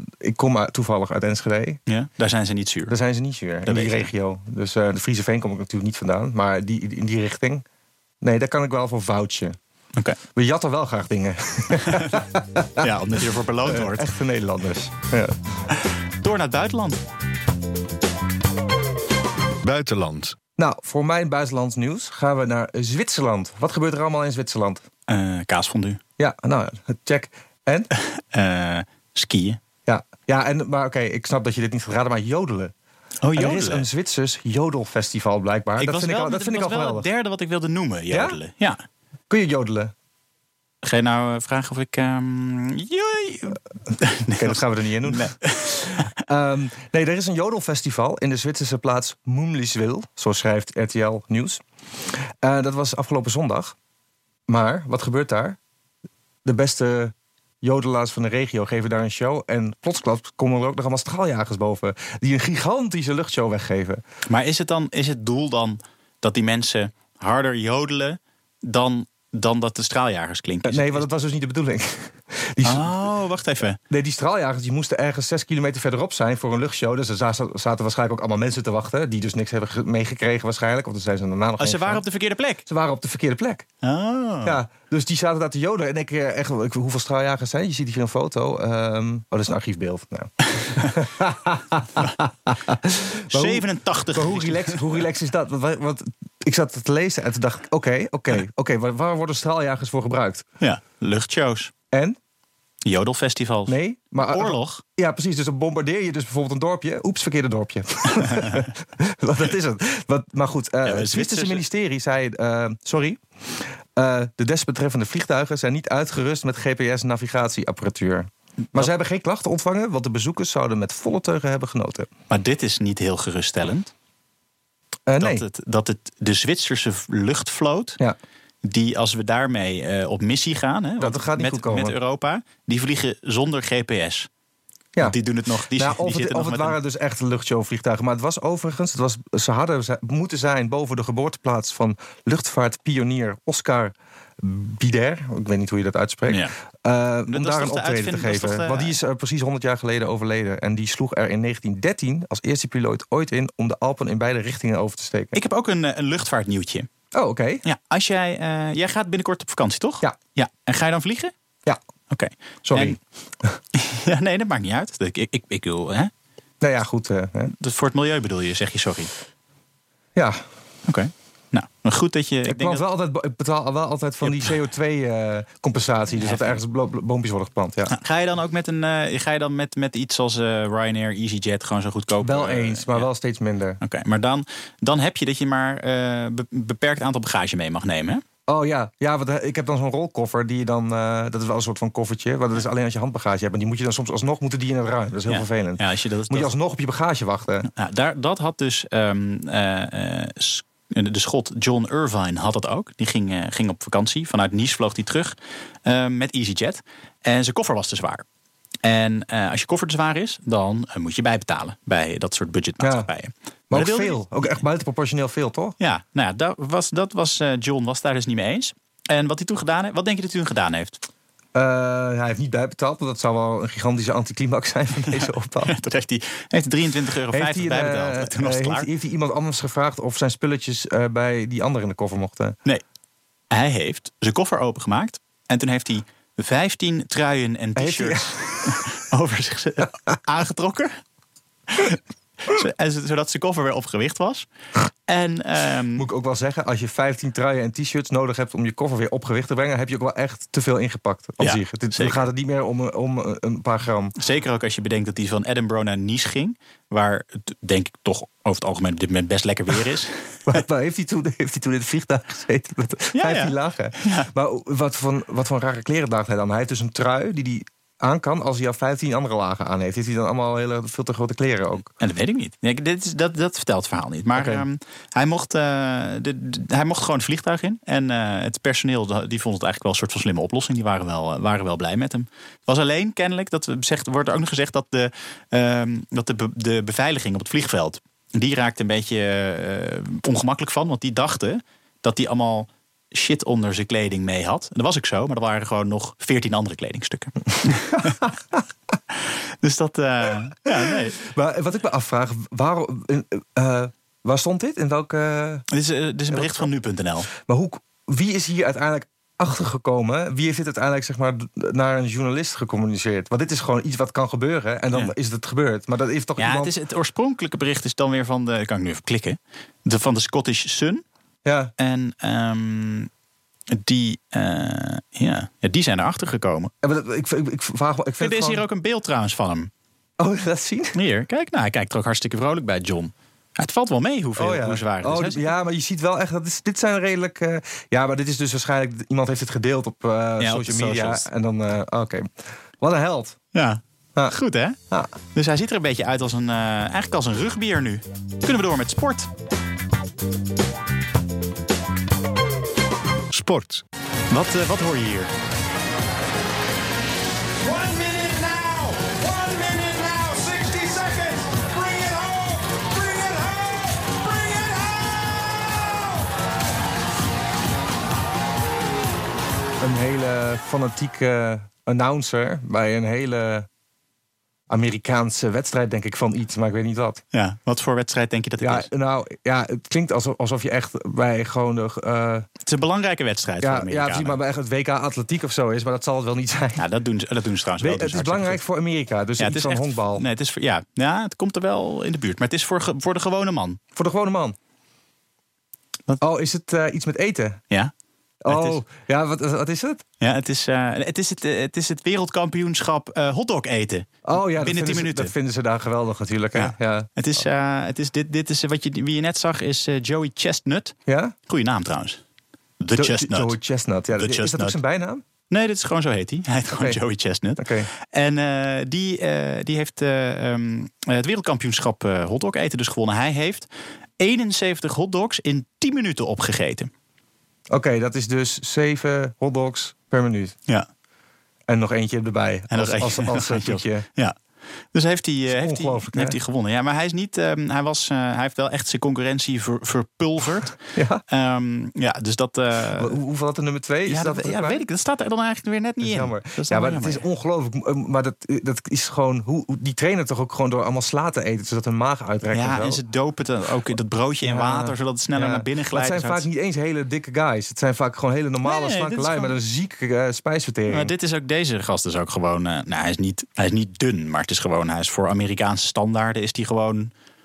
ik kom uit- toevallig uit Enschede. Ja, daar zijn ze niet zuur. Daar zijn ze niet zuur, in weet die ik. regio. Dus eh, de Friese Veen kom ik natuurlijk niet vandaan. Maar die, in die richting... Nee, daar kan ik wel voor vouchen. Oké. We jatten wel graag dingen. Ja, omdat je ervoor beloond wordt. Echte Nederlanders. Ja. Door naar het buitenland. Buitenland. Nou, voor mijn buitenlands nieuws gaan we naar Zwitserland. Wat gebeurt er allemaal in Zwitserland? Eh kaasfondue. Ja, nou, check. En? Eh, skiën. Ja, ja en, maar oké, ik snap dat je dit niet gaat raden, maar jodelen. Oh, Ah, Er is een Zwitsers jodelfestival blijkbaar. dat vind ik al, dat vind ik al wel het geweldig. derde wat ik wilde noemen, Ja? jodelen. Ja? Kun je jodelen? Ga je nou eh, vragen of ik... ehm, joi- Oké, dat gaan we er niet in doen. Nee. Ehm, nee, er is een jodelfestival in de Zwitserse plaats Moemliswil. Zo schrijft RTL Nieuws. Eh, dat was afgelopen zondag. Maar wat gebeurt daar? De beste jodelaars van de regio geven daar een show. En plotsklaps komen er ook nog allemaal straaljagers boven. Die een gigantische luchtshow weggeven. Maar is het, dan, is het doel dan dat die mensen harder jodelen dan, dan dat de straaljagers klinken? Eh, Is nee, het- want dat was dus niet de bedoeling. Die, Oh, wacht even. Nee, die straaljagers die moesten ergens zes kilometer verderop zijn voor een luchtshow. Dus er za- zaten waarschijnlijk ook allemaal mensen te wachten. Die dus niks hebben ge- meegekregen waarschijnlijk. Of dan zijn ze daarna nog Oh, ze heen waren gegaan. op de verkeerde plek. Ze waren op de verkeerde plek. Oh. Ja, dus die zaten daar te joden. En ik, eh, echt, ik, hoeveel straaljagers zijn? Je ziet hier een foto. Ehm, oh, dat is een archiefbeeld. Nou. 87. Maar hoe relaxed, hoe relaxed is dat? Want, want ik zat het te lezen en toen dacht ik... oké, oké, oké, waar, waar worden straaljagers voor gebruikt? Ja, luchtshows. En? Jodelfestivals. Nee? Maar, Oorlog. Ja, precies. Dus dan bombardeer je dus bijvoorbeeld een dorpje. Oeps, verkeerde dorpje. Want dat is het. Wat, maar goed, eh, maar het Zwitserse Zwitsers- ministerie zei... eh, sorry, eh, de desbetreffende vliegtuigen zijn niet uitgerust met GPS-navigatieapparatuur. Maar ze hebben geen klachten ontvangen, want de bezoekers zouden met volle teugen hebben genoten. Maar dit is niet heel geruststellend. Eh, nee. dat, het, dat het de Zwitserse v- luchtvloot, Ja. die als we daarmee eh, op missie gaan, hè, want gaat niet met, goed komen. met Europa, die vliegen zonder GPS. Ja. Want Die doen het nog. Die, Nou, die of het, zitten of nog het met waren dus echt luchtshowvliegtuigen. Maar het was overigens, het was, ze hadden ze- moeten zijn boven de geboorteplaats van luchtvaartpionier Oscar Bider. Ik weet niet hoe je dat uitspreekt. Ja. Eh, Dat om is daar toch een optreden de te uitvinding, dat is geven. toch de- Want die is eh, precies 100 jaar geleden overleden. En die sloeg er in 1913 als eerste piloot ooit in om de Alpen in beide richtingen over te steken. een- Ik heb ook een, eh, een luchtvaartnieuwtje. Oh, oké. Ja, als jij, eh, jij gaat binnenkort op vakantie, toch? Ja. ja. En ga je dan vliegen? Ja, Oké. sorry. En- ja, nee, dat maakt niet uit. Ik, ik, ik, ik wil, hè? Nou ja, goed. eh, hè. Dat voor het milieu bedoel je, zeg je sorry. ja, Oké. Nou, maar goed dat je. ik, plant wel altijd, ik betaal wel altijd van die CO2-compensatie. dus dat er ergens blo- blo- boompjes worden geplant. Ja. Ah, Ga je dan ook met, een, eh, ga je dan met, met iets als eh, Ryanair, EasyJet gewoon zo goedkoop? Wel eh, eens, maar wel steeds minder. Oké, maar dan, dan heb je dat je maar eh, be- beperkt aantal bagage mee mag nemen. Hè? Oh ja, ja want eh, ik heb dan zo'n rolkoffer die je dan. eh, dat is wel een soort van koffertje. Maar dat is alleen als je handbagage hebt. En die moet je dan soms alsnog moeten die in het ruim. Dat is heel Ja. vervelend. Ja, als je dat, Moet je dat- alsnog op je bagage wachten. nou, daar, dat had dus ehm, eh, eh, S- de schot John Irvine had dat ook. Die ging, eh, ging op vakantie. Vanuit Nice vloog hij terug eh, met EasyJet. En zijn koffer was te zwaar. En eh, als je koffer te zwaar is, dan eh, moet je bijbetalen bij dat soort budgetmaatschappijen. Maar ook dat wilde veel. Ook echt buitenproportioneel veel, toch? Ja, nou ja, dat was, dat was eh, John was daar dus niet mee eens. En wat hij toen gedaan heeft, wat denk je dat hij toen gedaan heeft? Eh, hij heeft niet bijbetaald, want dat zou wel een gigantische anticlimax zijn van deze opbouw. Toen heeft hij heeft hij 23,50 euro Heeft hij, een, bijbetaald. eh, Toen was het heeft- klaar. heeft hij iemand anders gevraagd of zijn spulletjes eh, bij die ander in de koffer mochten? Nee, hij heeft zijn koffer opengemaakt. En toen heeft hij 15 truien en Heeft hij- t-shirts over zich z- aangetrokken. Zo- en zo- Zodat zijn koffer weer opgewicht was. En ehm, Moet ik ook wel zeggen, als je 15 truien en t-shirts nodig hebt om je koffer weer op gewicht te brengen, heb je ook wel echt te veel ingepakt. Op Ja, zich. Het- het- Dan zeker. gaat het niet meer om, eh, om eh, een paar gram. Zeker ook als je bedenkt dat hij van Edinburgh naar Nice ging. Waar het denk ik toch over het algemeen op dit moment best lekker weer is. Maar, maar heeft, hij toen, heeft hij toen in het vliegtuig gezeten met 15 ja. lagen? Ja. Maar wat voor, wat voor rare kleren draagt hij dan? Hij heeft dus een trui die hij aan kan als hij al 15 andere lagen aan heeft. Heeft hij dan allemaal hele, veel te grote kleren ook? En dat weet ik niet. Nee, dit is, dat, dat vertelt het verhaal niet. Maar Oké. ehm, hij, mocht, eh, de, de- hij mocht gewoon het vliegtuig in. En eh, het personeel die vond het eigenlijk wel een soort van slimme oplossing. Die waren wel, eh, waren wel blij met hem. Het was alleen kennelijk, dat zegt, wordt ook nog gezegd... dat, de, ehm, dat de, be- de beveiliging op het vliegveld... die raakte een beetje eh, ongemakkelijk van. Want die dachten dat hij allemaal shit onder zijn kleding mee had. En dat was ik zo, maar er waren gewoon nog veertien andere kledingstukken. dus dat... eh, ja, nee. Maar wat ik me afvraag, waarom, eh, eh, waar stond dit? In welke... Dit is, eh, dit is een bericht van nu.nl. Maar hoe, wie is hier uiteindelijk achtergekomen? Wie heeft dit uiteindelijk zeg maar, d- naar een journalist gecommuniceerd? Want dit is gewoon iets wat kan gebeuren en dan Ja. is het gebeurd. Maar dat heeft toch Ja, iemand... het, is, het oorspronkelijke bericht is dan weer van de. Kan ik nu even klikken? De, van de Scottish Sun. Ja, En ehm, die, eh, ja, ja, die zijn erachter gekomen. Ja, maar dat- ik, ik, ik vraag wel... Ik vind Er is het hier ook een beeld trouwens van hem. gewoon... Oh, dat zien? Hier, kijk, nou, hij kijkt er ook hartstikke vrolijk bij, John. Het valt wel mee hoeveel, Oh ja. hoe zwaar het is. oh, Hij d- zit- ja, maar je ziet wel echt dat is, dit zijn redelijk. eh, ja, maar dit is dus waarschijnlijk iemand heeft het gedeeld op eh, op de social media socials. en dan eh, oké. Wat een held. ja. Ah. Goed, hè? Ah. Dus hij ziet er een beetje uit als een, eh, eigenlijk als een rugbier nu. Kunnen we door met sport? Sport. Wat, eh, wat hoor je hier? One minute now! One minute now! 60 seconds! Bring it home! Bring it home! Bring it home! Een hele fanatieke eh, announcer bij een hele Amerikaanse wedstrijd denk ik van iets, maar ik weet niet wat. Ja, wat voor wedstrijd denk je dat het Ja, is? nou ja, het klinkt alsof, alsof je echt bij gewoon de eh, Het is een belangrijke wedstrijd voor ja, de ja, Amerikanen. precies, maar bij echt het WK atletiek of zo is, maar dat zal het wel niet zijn. Ja, dat doen ze, dat doen ze trouwens We- wel. het Dus is hartstikke belangrijk goed. voor Amerika, dus Ja, iets van echt- honkbal. Nee, het is voor, ja, ja, het komt er wel in de buurt. Maar het is voor, ge- voor de gewone man. Voor de gewone man. Wat? Oh, is het eh, iets met eten? Ja, Oh, Het ja, wat, wat is het? ja het, is, eh, het, is het, eh, het is het wereldkampioenschap eh hotdog eten. Oh ja, dat Binnen vinden 10 ze- minuten. Dat vinden ze daar geweldig natuurlijk. hè? Ja. Ja. Ja? Het is, eh, het is, dit, dit is eh, wat je, wie je net zag, is eh, Joey Chestnut. Goeie naam trouwens. The Jo- Chestnut. Joey Chestnut. Ja, The is dat Chestnut. ook zijn bijnaam? Nee, dit is gewoon zo heet hij. Hij heet gewoon Oké. Joey Chestnut. Oké. En eh, die, eh, die heeft eh, ehm, het wereldkampioenschap eh hotdog eten dus gewonnen. Hij heeft 71 hotdogs in 10 minuten opgegeten. Oké, dat is dus zeven hotdogs per minuut. Ja. En nog eentje erbij. En als, dat als, als, eh, toetje. Ja. Dus heeft hij, eh, heeft, hij, ongelooflijk, hè? heeft hij gewonnen. Ja, maar hij, is niet, ehm, hij, was, eh, hij heeft wel echt zijn concurrentie ver- verpulverd. Ja? Ehm, ja, dus dat... eh, Hoe- hoeveel had de nummer twee? Is ja, dat, het ja, erbij? weet ik. Dat staat er dan eigenlijk weer net niet Dat is in. jammer. Dat is ja, dan maar wel het is jammer, ongelooflijk. eh, Maar dat, dat is gewoon hoe hoe- die trainen toch ook gewoon door allemaal sla te eten, zodat hun maag ja. uitrekt. Ja, zo. en ze dopen het dan ook in dat broodje in Ja. water, zodat het sneller Ja. naar binnen Maar glijdt. Het zijn Dus vaak dat- niet eens hele dikke guys. Het zijn vaak gewoon hele normale, Nee, slanke dit is lui gewoon- met een zieke eh, spijsvertering. Maar dit is ook, deze gast is ook gewoon... eh, nou, hij is, niet, hij is niet dun, maar het is gewoon... Hij is voor Amerikaanse standaarden is hij gewoon